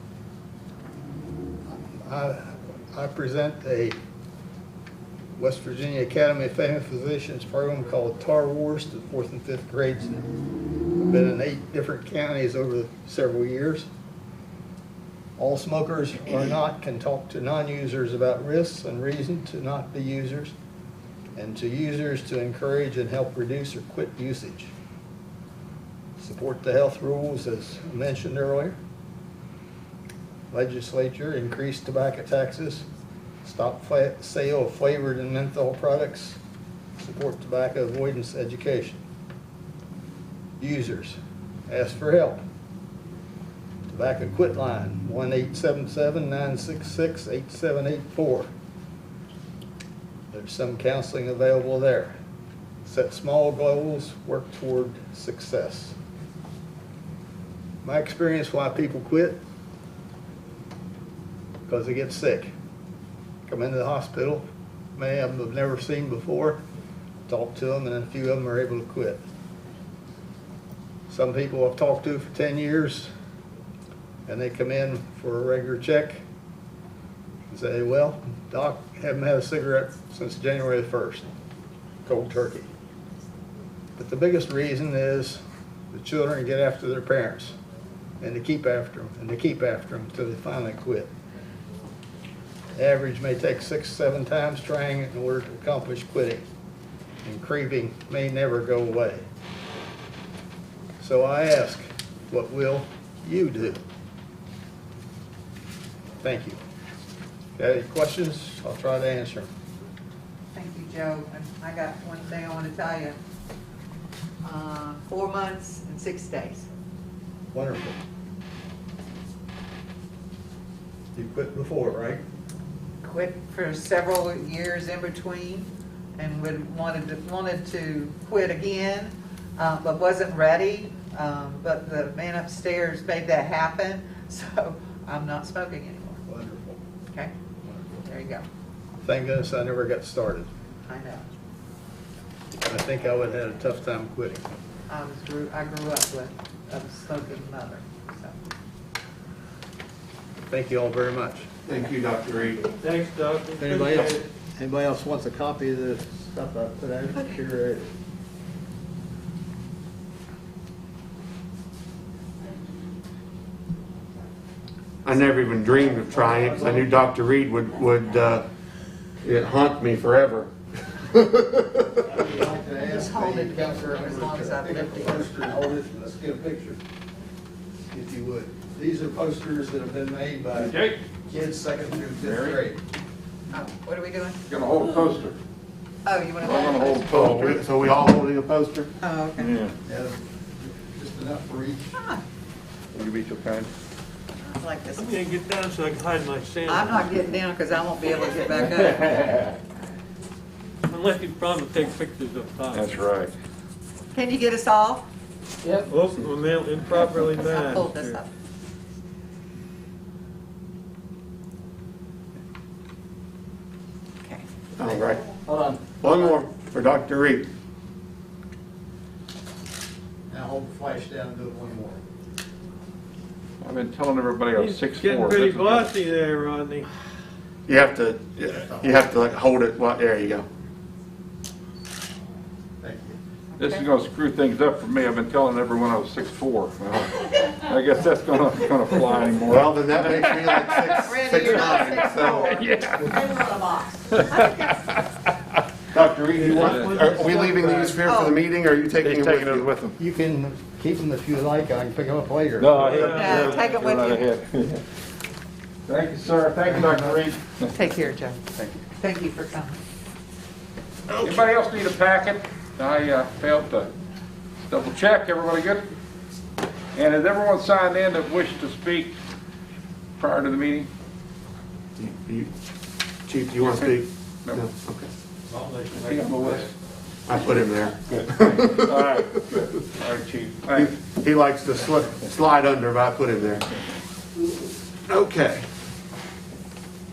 I, I present a West Virginia Academy of Family Physicians program called TAR Wars to fourth and fifth grades. Been in eight different counties over several years. All smokers or not can talk to non-users about risks and reason to not be users, and to users to encourage and help reduce or quit usage. Support the health rules as mentioned earlier. Legislature increase tobacco taxes, stop fa- sale of flavored and menthol products, support tobacco avoidance education. Users, ask for help. Tobacco Quit Line, 1-877-966-8784. There's some counseling available there. Set small goals, work toward success. My experience why people quit, because they get sick. Come into the hospital, many of them have never seen before, talk to them, and a few of them are able to quit. Some people I've talked to for 10 years, and they come in for a regular check and say, well, doc, haven't had a cigarette since January the 1st, cold turkey. But the biggest reason is the children get after their parents, and they keep after them, and they keep after them until they finally quit. Average may take six, seven times trying in order to accomplish quitting, and craving may never go away. So I ask, what will you do? Thank you. Got any questions? I'll try to answer them. Thank you, Joe. And I got one thing I want to tell you. Uh, Four months and six days. Wonderful. You quit before, right? Quit for several years in between and would, wanted to, wanted to quit again, uh, but wasn't ready. Um, But the man upstairs made that happen, so I'm not smoking anymore. Wonderful. Okay? wonderful. There you go. Thank goodness I never got started. I know. I think I would have had a tough time quitting. I was, grew I grew up with a smoking mother, so. Thank you all very much. Thank you, Dr. Reed. Thanks, Doug. If Anybody else, anybody else wants a copy of the stuff I put out here? I never even dreamed of trying it, 'cause I knew Dr. Reed would, would, uh, it haunt me forever. Just hold it together as long as I've lived here. Hold it, let's get a picture, if you would. These are posters that have been made by Jake, kids second through fifth Mary? grade. Oh, What are we doing? Gonna hold a poster. Oh, you want to? We're gonna hold a poster. So we all holding a poster? Oh, okay. Yeah. Yeah, Just enough for each. Will you be so kind? I like this. I'm gonna get down so I can hide my I'm sandals. not getting down because I won't be able to get back up. Unless you promise to take pictures of top. That's right. Can you get us all? Oops, we're mail- Oh, improperly I manned. pulled this up. Okay. All right. Hold on. One more for Dr. Reed. Now hold the flash down and do it one more. I've been telling everybody I'm He's six getting four. pretty bossy there, Rodney. You have to, you have to like hold it, well, there you go. Thank you. This is gonna screw things up for me. I've been telling everyone I was six four. I guess that's gonna, gonna fly anymore. Well, then that makes me like six, Randy, six you're not nine, six so. four. Yeah. You're a little box. Dr. Reed, you want, are we leaving these here Oh. for the meeting, or are you taking He's them with taking you? it with him. You can keep them if you like, I can pick them up later. No, take it with you. Thank you, sir. Thank you, Dr. Reed. Take care, Joe. Thank you for coming. Anybody else need a packet? I uh, failed to double check. Everybody good? And has everyone signed in that wished to speak prior to the meeting? You- you- Chief, do you want to speak? No. Okay. I think I'm a list. I put him there. All right. All right, chief. Thanks. He- He likes to sli- slide under, but I put him there. Okay.